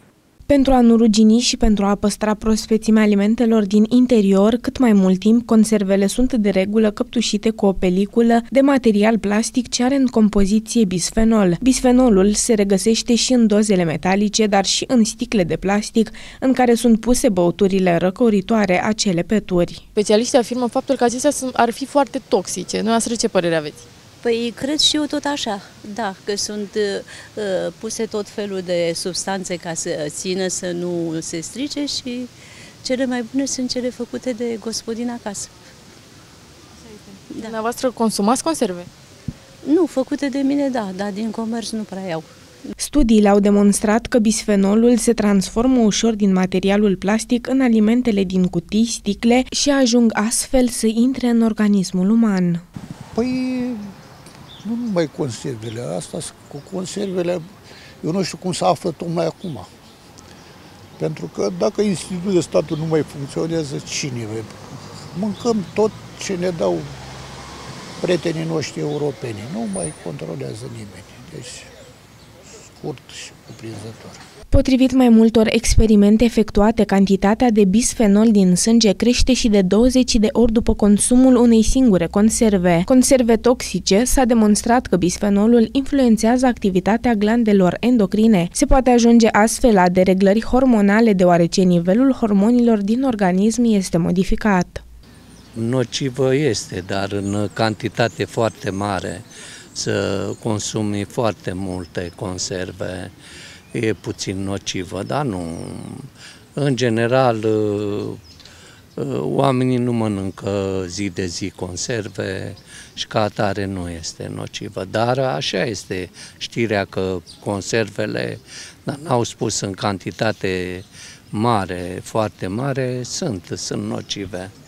Pentru a nu rugini și pentru a păstra prospețimea alimentelor din interior cât mai mult timp, conservele sunt de regulă căptușite cu o peliculă de material plastic ce are în compoziție bisfenol. Bisfenolul se regăsește și în dozele metalice, dar și în sticle de plastic în care sunt puse băuturile răcoritoare, acele peturi. Specialiștii afirmă faptul că acestea ar fi foarte toxice. Noastră ce părere aveți? Păi cred și eu tot așa, da, că sunt uh, puse tot felul de substanțe ca să țină, să nu se strice și cele mai bune sunt cele făcute de gospodin acasă. Da. Dumneavoastră consumați conserve? Nu, făcute de mine, da, dar din comerț nu prea iau. Studiile au demonstrat că bisfenolul se transformă ușor din materialul plastic în alimentele din cutii, sticle și ajung astfel să intre în organismul uman. Păi nu numai conservele, asta cu conservele, eu nu știu cum să află tocmai acum. Pentru că dacă institutul de statul nu mai funcționează, cine? Mâncăm tot ce ne dau prietenii noștri europeni. Nu mai controlează nimeni. Deci, scurt și cuprinzător. Potrivit mai multor experimente efectuate, cantitatea de bisfenol din sânge crește și de 20 de ori după consumul unei singure conserve. Conserve toxice s-a demonstrat că bisfenolul influențează activitatea glandelor endocrine. Se poate ajunge astfel la dereglări hormonale deoarece nivelul hormonilor din organism este modificat. Nocivă este, dar în cantitate foarte mare să consumi foarte multe conserve e puțin nocivă, dar nu. În general, uh, uh, oamenii nu mănâncă zi de zi conserve și ca atare nu este nocivă. Dar așa este știrea că conservele, n-au spus în cantitate mare, foarte mare, sunt, sunt nocive.